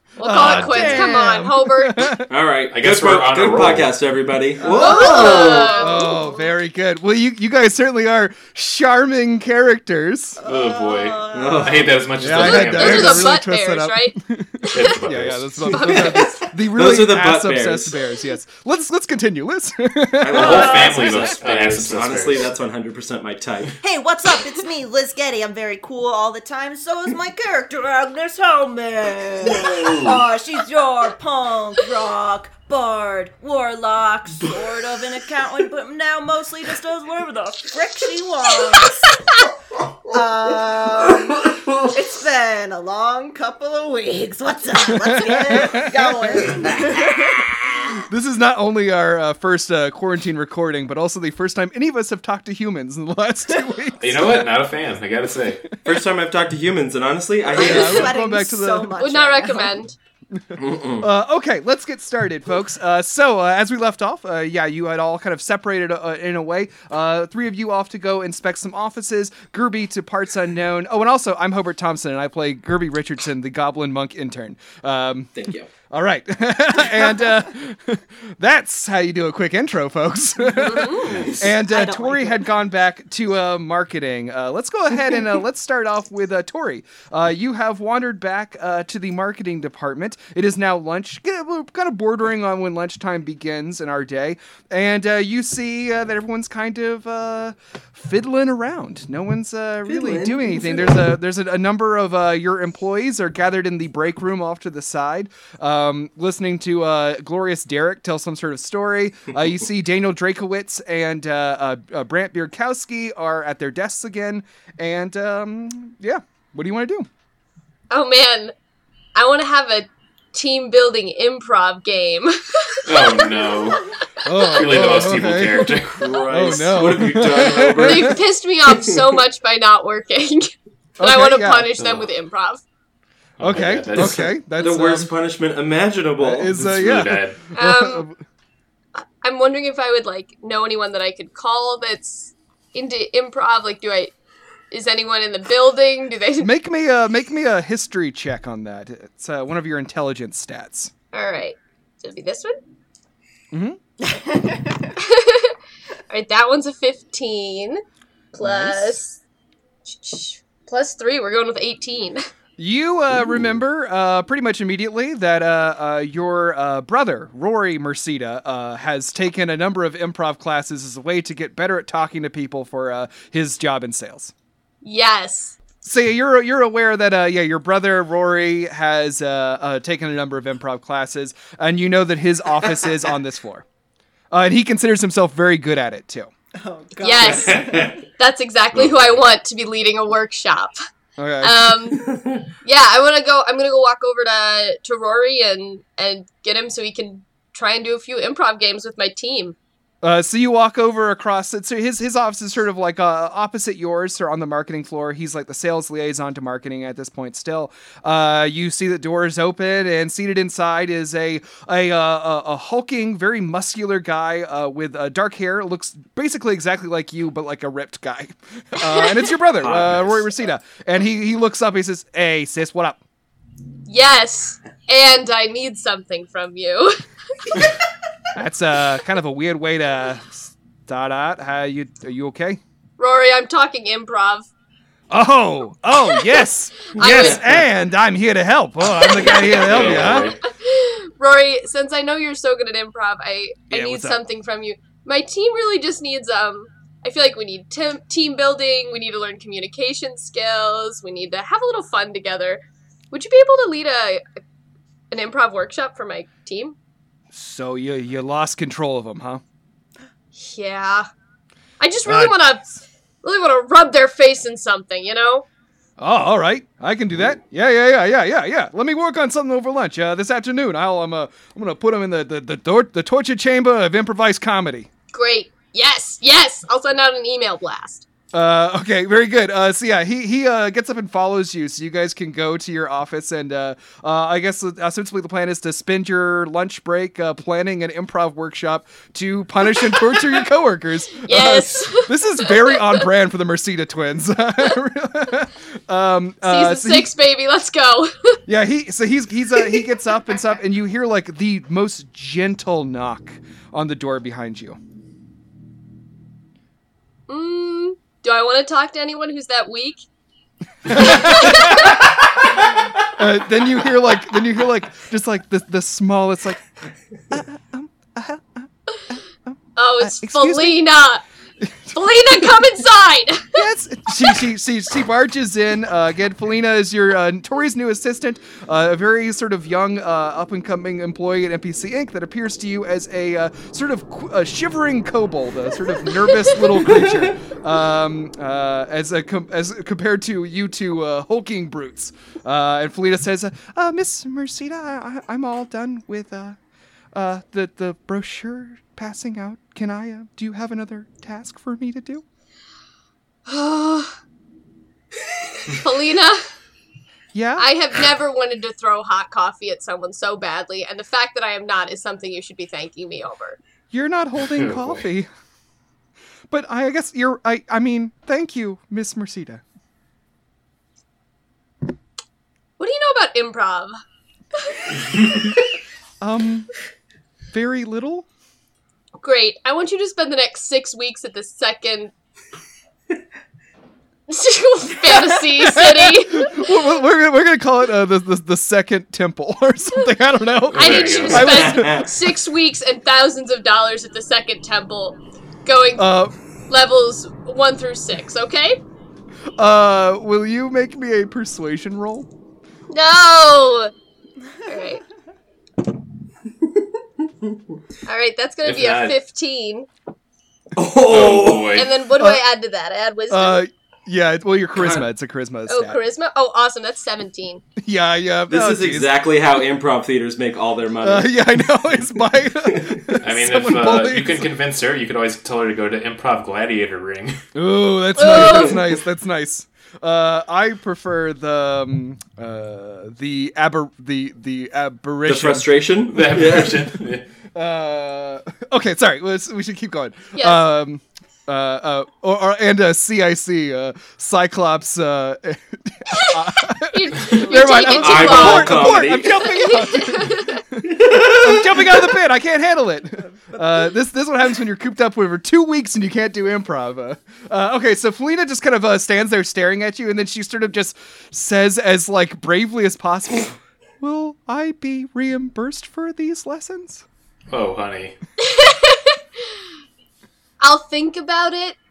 We'll call Aw, it quits. Come Ah, damn. on, Uh, Hobart. All right, I guess good we're po- on a good roll. podcast, everybody. Uh, Oh, very good. Well, you you guys certainly are charming characters. Oh boy. I Ugh. hate that as much as Yeah, the I thing had I'm that. Those are Those doing. the really twist butt that bears, up. right? It's the Yeah, yeah, best. that's about, those are the, the really are the butt ass bears. obsessed bears. Yes, let's let's continue. Let's. I The love whole that. family That's loves obsessed. asses. Honestly, that's 100% my type. Hey, what's up? It's me, Liz Getty. I'm very cool all the time. So is my character, Agnes Hellman. Aw, she's your punk rock bard, warlock, sort of an accountant, but now mostly just does whatever the frick she wants. um, it's been a long couple of weeks. What's up? Let's get going. This is not only our uh, first uh, quarantine recording, but also the first time any of us have talked to humans in the last two weeks. You know what? Not a fan. I gotta say. First time I've talked to humans, and honestly, I hate Yeah, it. would go back to the- Would not recommend. Uh, okay, let's get started, folks. Uh, so, uh, as we left off, uh, yeah, you had all kind of separated uh, in a way. Uh, three of you off to go inspect some offices, Gerby to parts unknown. Oh, and also, I'm Hobart Thompson, and I play Gerby Richardson, the Goblin Monk intern. Um, Thank you. all right. and uh, that's how you do a quick intro, folks. and I uh, don't Tori like it. had gone back to uh, marketing. Uh, let's go ahead and uh, let's start off with uh, Tori. Uh, you have wandered back uh, to the marketing department. It is now lunch, kind of- kind of bordering on when lunchtime begins in our day. And uh, you see uh, that everyone's kind of uh, fiddling around. No one's uh, really Fiddling? doing anything. There's a there's a, a number of uh, your employees are gathered in the break room off to the side, um, listening to uh, glorious Derek tell some sort of story. Uh, you see Daniel Drakowitz and uh, uh, uh, Brant Bierkowski are at their desks again, and um, yeah, what do you want to do? Oh man, I want to have a team building improv game. Oh no. Oh, Really the most evil character. Christ. no. What have you done, Robert? They've pissed me off so much by not working. And I Okay, want to yeah. punish them with improv. Oh, Okay, Yeah, that's- okay, that's the worst um, punishment imaginable. that is, It's uh, really yeah. bad. uh, Um, I'm wondering if I would like know anyone that I could call that's into improv. Like, do I? Is anyone in the building? Do they? Make me a make me a history check on that. It's uh, one of your intelligence stats. All right, it'll be this one. Mhm. All right, that one's a fifteen plus plus three. We're going with eighteen. You uh, remember uh, pretty much immediately that uh, uh, your uh, brother, Rory Mercida, uh, has taken a number of improv classes as a way to get better at talking to people for uh, his job in sales. Yes. So yeah, you're you're aware that uh, yeah your brother Rory has uh, uh, taken a number of improv classes, and you know that his office is on this floor, uh, and he considers himself very good at it too. Oh, God. Yes. That's exactly who I want to be leading a workshop. Okay. Um, yeah, I want to go. I'm gonna go walk over to to Rory and and get him so he can try and do a few improv games with my team. Uh, so you walk over across. So his his office is sort of like uh, opposite yours, or on the marketing floor. He's like the sales liaison to marketing at this point. Still, uh, you see the door is open, and seated inside is a a uh, a, a hulking, very muscular guy uh, with uh, dark hair. Looks basically exactly like you, but like a ripped guy. Uh, and it's your brother, uh, Hotness. Roy Reseda. And he he looks up. He says, "Hey sis, what up?" Yes, and I need something from you. That's uh, kind of a weird way to start out. How you are you okay? Rory, I'm talking improv. Oh, oh, yes, I yes, was- and I'm here to help. Oh, I'm the guy here to help you, huh? Oh, Rory, since I know you're so good at improv, I Yeah, I need what's up? something from you. My team really just needs um. I feel like we need tim team building. We need to learn communication skills. We need to have a little fun together. Would you be able to lead a an improv workshop for my team? So you you lost control of him, huh? Yeah. I just really Uh, want to really want to rub their face in something, you know? Oh, all right, I can do that. Yeah, yeah, yeah, yeah, yeah, yeah. Let me work on something over lunch uh, this afternoon. I'll I'm uh, I'm gonna put him in the the the, tor- the torture chamber of improvised comedy. Great. Yes. Yes. I'll send out an email blast. Uh, okay, very good. Uh, so yeah, he he uh, gets up and follows you, so you guys can go to your office, and uh, uh, I guess ostensibly the plan is to spend your lunch break uh, planning an improv workshop to punish and torture your coworkers. Yes. Uh, this is very on brand for the Mercedes twins. um, uh, Season so he- six, baby, let's go. yeah, he so he's he's uh, he gets up and stuff, and you hear like the most gentle knock on the door behind you. mm, do I want to talk to anyone who's that weak? Uh, then you hear like then you hear like just like the the smallest like Oh, Uh, it's excuse me? Felina. Felina, come inside. yes. She she she she barges in uh, again. Felina is your uh, Tori's new assistant, uh, a very sort of young, uh, up and coming employee at NPC Inc. that appears to you as a uh, sort of qu- a shivering kobold, a sort of nervous little creature, um, uh, as a com- as compared to you two uh, hulking brutes. Uh, and Felina says, uh, uh, "Miss Mercida, I- I- I'm all done with uh, uh, the the brochure." Passing out. Can I? Uh, do you have another task for me to do? Felina, Yeah. I have never wanted to throw hot coffee at someone so badly, and the fact that I am not is something you should be thanking me over. You're not holding Oh, boy. coffee. But I, I guess you're. I, I mean, thank you, Miss Mercida. What do you know about improv? Um, very little. Great. I want you to spend the next six weeks at the second fantasy city. We're, we're, gonna- we're gonna call it uh, the, the the second temple or something. I don't know. I There need you you to go. I was- spend six weeks and thousands of dollars at the second temple, going Uh, levels one through six. Okay? uh, will you make me a persuasion roll? No. All right. All right. That's gonna If be a not- fifteen. Oh Oh, boy. And then what do I add to that? I add wisdom. Uh, yeah. Well, your charisma. It's a charisma oh, stat. charisma. Oh, awesome. That's seventeen. yeah, yeah. this oh, is geez. exactly how improv theaters make all their money. Uh, yeah, I know. It's my. I mean, if someone uh, you bullies. can convince her, you could always tell her to go to Improv Gladiator Ring. Ooh, that's Ooh. nice. That's nice. That's nice. Uh, I prefer the um, uh, the aber the the the aberration. frustration. that Yeah. version. uh, okay, sorry. Let's, we should keep going. Yes. Um, uh, uh, or, or and uh, CIC uh, Cyclops. Uh, You, you never mind. take it I'm, too I'm far. all abort, abort, I'm comedy. jumping out. I'm jumping out of the pit. I can't handle it. Uh, this this what happens when you're cooped up over two weeks and you can't do improv. Uh, uh, okay, so Felina just kind of uh, stands there staring at you, and then she sort of just says as like bravely as possible, "Will I be reimbursed for these lessons?" Oh, honey. I'll think about it